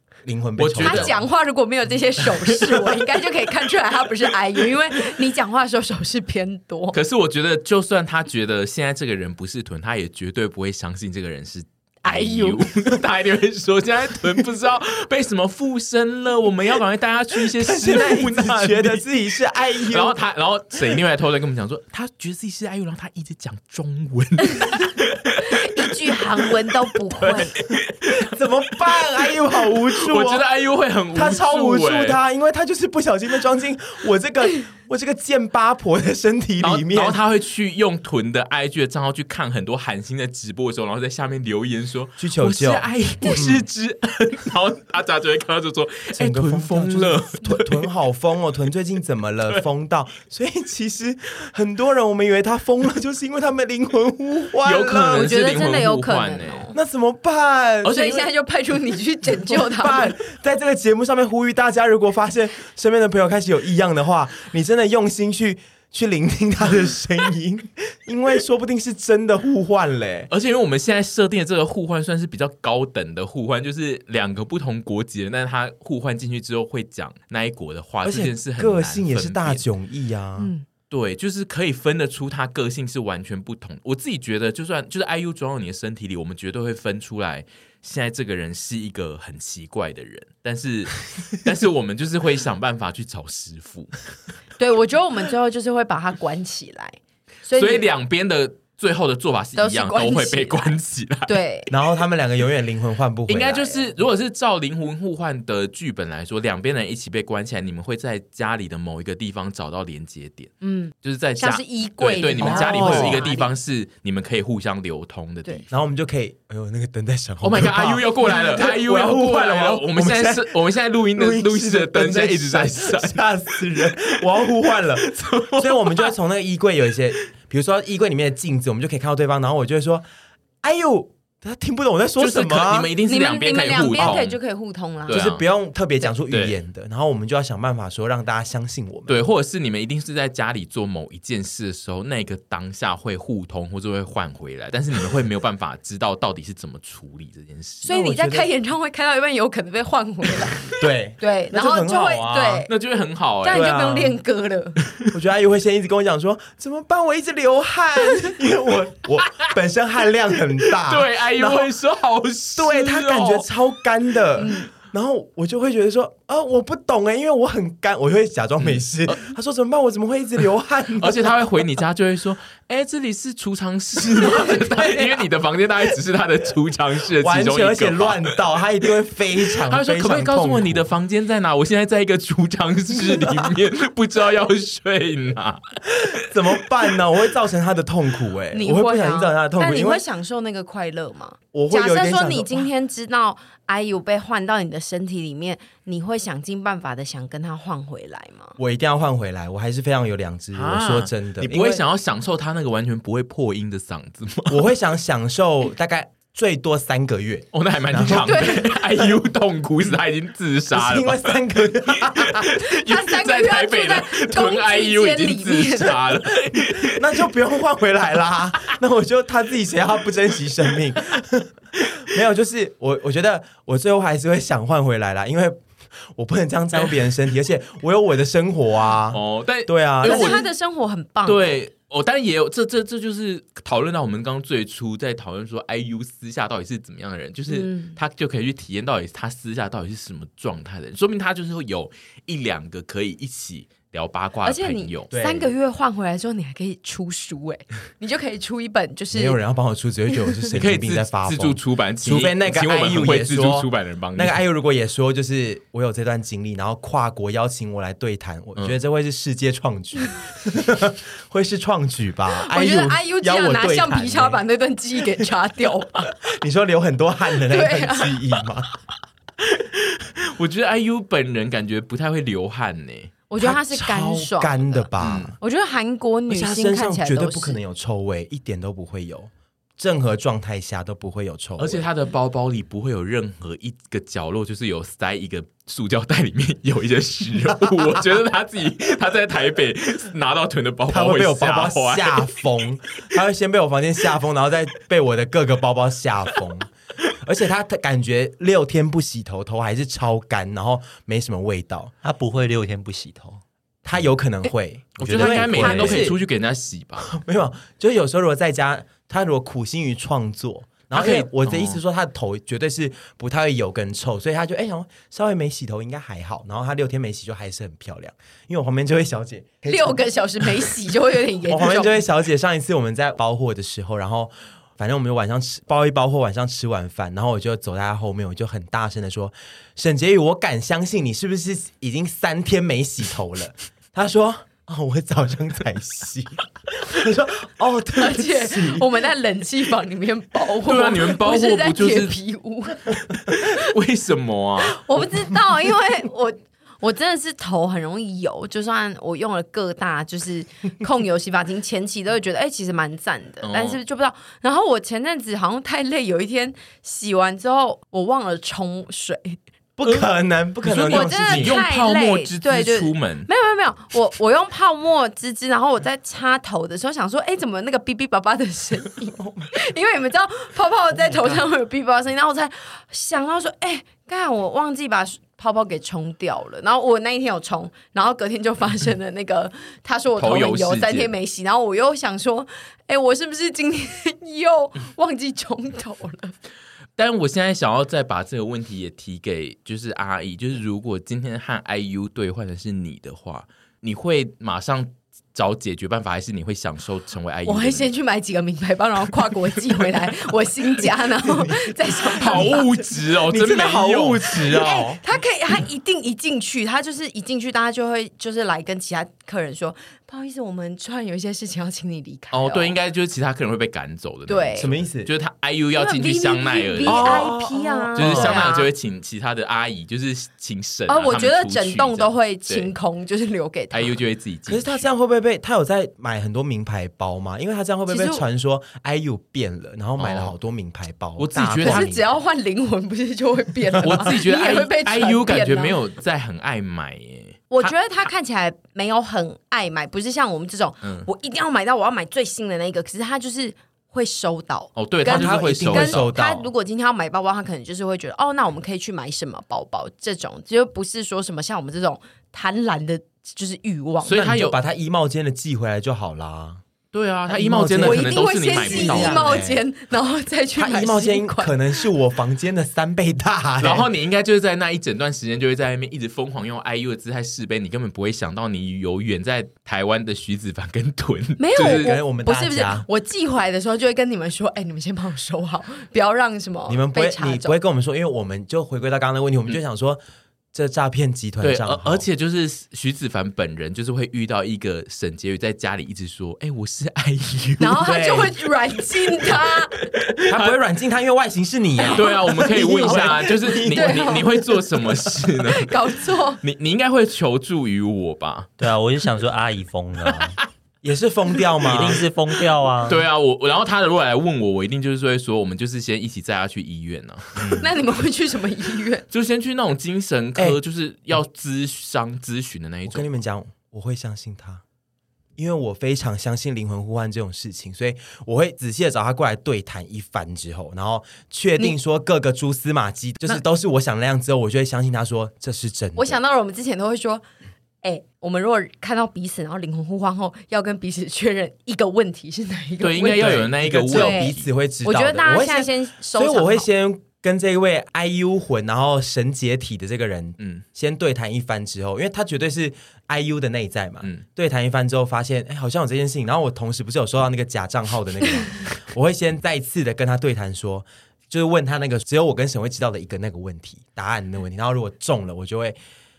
灵魂被我冲觉他得走？讲话如果没有这些手势，我应该就可以看出来他不是 IU，因为你讲话的时候手势偏多。可是我觉得，就算他觉得现在这个人不是豚，他也绝对不会相信这个人是。哎呦 他一定会说，现在豚不知道被什么附身了，我们要赶快带他去 一些现食在一物直那里觉得自己是爱 优，然后他，然后谁另外偷偷跟我们讲说，他觉得自己是 IU，然后他一直讲中 文，一句韩文都不会。怎么办？爱优好无助、哦，我觉得 IU 会很无助、他超无助哎他，因为他就是不小心被装进我这个我这个贱八婆的身体然后里面然后。他会去用豚的 IG 的账号去看很多韩星的直播的时候，然后在下面留言说去求救我是 I，我是知恩，然后大家就会看到就说，哎，整个豚疯了。， 臀臀好疯哦，臀最近怎么了？疯到，所以其实很多人我们以为他疯了，就是因为他们灵魂互换 了有可能我觉得是灵魂真的有可互能换欸哦。那怎么办？而且所以现在就派出你去拯怎么救 他办们。？在这个节目上面呼吁大家，如果发现身边的朋友开始有异样的话，你真的用心去去聆听他的声音， 因为说不定是真的互换嘞。而且因为我们现在设定的这个互换算是比较高等的互换，就是两个不同国籍的人，但是他互换进去之后会讲那一国的话，而啊这且件事很难个性也是大分辨迥异啊。嗯对，就是可以分得出他个性是完全不同。我自己觉得，就算就是 IU 装到你的身体里，我们绝对会分出来，现在这个人是一个很奇怪的人。但 是，但是我们就是会想办法去找师傅，对，我觉得我们最后就是会把他关起来， 所以所以两边的最后的做法是一样，都是关都起来会被关起来。对然后他们两个永远灵魂换不回来，应该就是，如果是照灵魂互换的剧本来说，两边人一起被关起来，你们会在家里的某一个地方找到连接点，嗯，就是在像家是衣对柜里对，你们家里面会有一个哦地方是你们可以互相流通的地对方。然后我们就可以，哎呦，那个灯在闪好 Oh my 可 god！怕阿 U 又过来 了，对阿 U 我要又互过换来了了。我我们现在是，我们现在 录音的录音室的灯现在一直在闪。吓死人！我要互换了，所以我们就会从那个衣柜有一些，比如说衣柜里面的镜子，我们就可以看到对方，然后我就会说，哎呦。他听不懂我在说什么 就是可啊、你们一定是你们两你边可们以两互边可以通，就可以互通啦。对啊就是不用特别讲出语言的，然后我们就要想办法说让大家相信我们。对，或者是你们一定是在家里做某一件事的时候，那个当下会互通或者会换回来，但是你们会没有办法知道到底是怎么处理这件事，所以你那在我觉得开演唱会开到一半，有可能被换回来，对对，那然就后很就会好啊 对，那就会很好这哎、样你就不对啊用练歌了。我觉得阿姨会先一直跟我讲说怎么办，我一直流汗，因为我我本身汗量很大， 对，阿姨然后会说好湿、对他感觉哦超干的。嗯然后我就会觉得说，啊，我不懂哎，因为我很干，我会假装没事。他说怎么办？我怎么会一直流汗呢？嗯 而且他会回你家就会说：“哎、这里是储藏室吗？” 因为你的房间大概只是他的储藏室的其 完中一全个，而且乱。到，他一定会非 常。他会说：“非可常不可以告诉我痛苦你的房间在哪？我现在在一个储藏室里 面，不知道要睡哪。 怎么办呢？我会造成他的痛苦哎，你我会不会小啊心造成他的痛苦，但你因会为享受那个快乐吗？我会假有设点说想你今天知道 IU 被换到你的身体里面，你会想尽办法的想跟他换回来吗？我一定要换回来，我还是非常有两只。我说真啊的，你不因为会想要享受他那个完全不会破音的嗓子吗？ 我会想享受大概最多三 个月，哦，那还蛮长的。IU 痛苦死，他已经自杀是 了因为吧？三个月他三个在月台住北在的屯公积 IU 已间经里自面，杀了。那就不用换回来啦。那我就他自己谁要他不珍惜生命，没有，就是我我觉得我最后还是会想换回来啦，因为我不能这样占用别人身体，而且我有我的生活啊。哦，但对啊，因可为我哎是他的生活很棒，，欸对，哦，当然也有这这这就是讨论到我们刚刚最初在讨论说，IU 私下到底是怎么样的人，就是嗯他就可以去体验到底他私下到底是什么状态的人，说明他就是会有一两个可以一起聊八卦而的且朋你友。对三个月换回来之后，你还可以出书哎，你就可以出一本就是没有人要帮我出，只会觉得我是你神可以经自病在发自助疯。出版，请除非那个请我们 IU 很会也自助说出版的人帮你。那个艾 u 如果也说，就是我有这段经历，然后跨国邀请我来对谈，嗯我觉得这会是世界创举， 会是创举吧？我觉得 IU IU 只邀要我拿对橡谈皮擦欸把那段记忆给擦掉 吧。你说流很多汗的那对段啊记忆吗？我觉得 IU 本人感觉不太会流汗呢。我觉得他是干超爽干的吧？嗯我觉得韩国而女且他星身看上起来绝对都不可能是，有臭味，一点都不会有，任何状态下都不会有臭味。而且他的包包里不会有任何一个角落，就是有塞一个塑胶袋，里面有一些食物。我觉得他自己他在台北拿到囤的包他包会被我包吓包坏。吓疯，他会先被我房间吓疯，然后再被我的各个包包吓疯。而且他他感觉六天不洗头，头还是超干，然后没什么味道。他不会六天不洗头，他有可能会，我觉得他应该每天都可以出去。去给人家洗吧。没有，就是有时候如果在家，他如果苦心于创作，然后他可以因为我的意思说，他的头绝对是不太会油跟臭，所以他就哎，然、后稍微没洗头应该还好，然后他六天没洗就还是很漂亮。因为我旁边这位小姐，六个小时没洗就 会有点我旁严边重这。位小姐，上一次我们在包货的时候，然后。反正我们就晚上吃包一包货，晚上吃完饭，然后我就走在她后面，我就很大声的说：“沈婕妤，我敢相信你是不是已经三天没洗头了？” 她说：“哦，我早上才洗。”我说：“哦，对 而不且起。”我们在冷气房里面包货，对啊你们包货不是在不就是铁皮屋？为什么啊？ 我不知道，因为我我真的是头很容易油，就算我用了各大就是控油洗发精，前期都会觉得哎、其实蛮赞的哦，但是就不知道。然后我前阵子好像太累，有一天洗完之后我忘了冲水，不可能，不可能你这种说我事真的你情。用泡沫之对汁对出门，没有没有没有，我我用泡沫滋滋，然后我在擦头的时候想说，哎，怎么那个哔哔叭叭的声音？ 因为你们知道泡泡在头上会有哔哔叭叭声音，然后我才想到说，哎，刚才我忘记把泡泡给冲掉了。然后我那一天有冲，然后隔天就发生了那个，他说我头很头油事油件三天没洗，然后我又想说，哎，我是不是今天又忘记冲头 了？但我现在想要再把这个问题也提给就是阿姨，就是如果今天和 IU 对换的是你的话，你会马上找解决办法，还是你会享受成为 IU？我的会人先去买几个名牌包，然后跨国寄回来我新家，然后再想 办法 好物质哦，你真没的好用物质哦！他可以，他一定一进去，他就是一进去，大家就会就是来跟其他客人说：“不好意思，我们突然有一些事情要请你离开、哦，对，应该该就是其他客人会被赶走的那种。对什么意思？就是他 IU 要进去香奈儿的 V 时候，哦 I P 啊，就是香奈儿就对会啊。请其他的阿姨，就是请沈、啊。而我觉他得们出去整栋都会这样清空，就是留给他对。IU 就会自己进去。可是他这样会不会被他有在买很多名牌包吗？因为他这样会不会其被实传说 IU 变了，然后买了哦好多名牌包？我自己觉得可大是名只要换灵魂，不是就会变了吗？ 我自己觉得你也会被 I IU 传遍感觉啊没有在很爱买耶。我觉得他看起来没有很爱买，不是像我们这种，嗯我一定要买到，我要买最新的那个。可是他就是会收到。哦，对跟他就是会收他一定跟会收到他如果今天要买包包，他可能就是会觉得哦，那我们可以去买什么包包？这种就不是说什么像我们这种贪婪的，就是欲望。所以他那你就有把他衣帽间的寄回来就好啦。对啊，他衣衣帽帽间间的我可一能定都会是你先买寄不到衣的。欸帽间，然后再去他买衣帽新间款可能是我房间的三倍大、然后你应该就是在那一整段时间，就会在那边一直疯狂用 IU 的姿态试杯，你根本不会想到你有远在台湾的徐子凡跟屯，没有，就是感觉我们不大是不是家，我寄回来的时候就会跟你们说，哎、你们先帮我收好，不要让什么 你们不被会，查你不走。会跟我们说，因为我们就回归到刚刚的问题，我们就想说、这诈骗集团对，账而号，而且就是徐子凡本人就是会遇到一个沈婕妤在家里一直说，哎、我是 IU，然后他就会软禁他，他不会软禁他，因为外形是你 呀、对啊，我们可以问一 下啊，就是你对啊你你会做什么事 呢？搞错。你你应该会求助于我吧？对 啊，我就想说阿姨疯了啊，也是疯 掉一吗定？是疯掉 啊。对啊，我我然后他如果来问我，我一定就是会说，我们就是先一起载他去医院呢、啊，那你们会去什么医院？就先去那种精神科，哎就是要咨商咨询的那一我跟你种。们讲，我会相信他，因为我非常相信灵魂互换这种事情，所以我会仔细的找他过来对谈一番之后，然后确定说各个蛛丝马迹就是都是我想的那样之后，我就会相信他说这是真的。我想到了，我们之前都会说，哎、我们如果看到彼此，然后灵魂互换后，要跟彼此确认一个问题是哪一个对，问题。应该要有那一个只有问彼题。此会知道我的。觉得我大家会现在先收所以藏好，我会先跟这位 IU 魂，然后神解体的这个人，嗯嗯，先对谈一番之后，因为他绝对是 IU 的内在嘛，嗯嗯，对谈一番之后发现，哎，好像有这件事情。然后我同时不是有收到那个假账号的 那个吗，我会先再次的跟他对谈说。就是问他那个只有我跟沈会知道的一个那个问题答案的问题，然后如果中了，我就会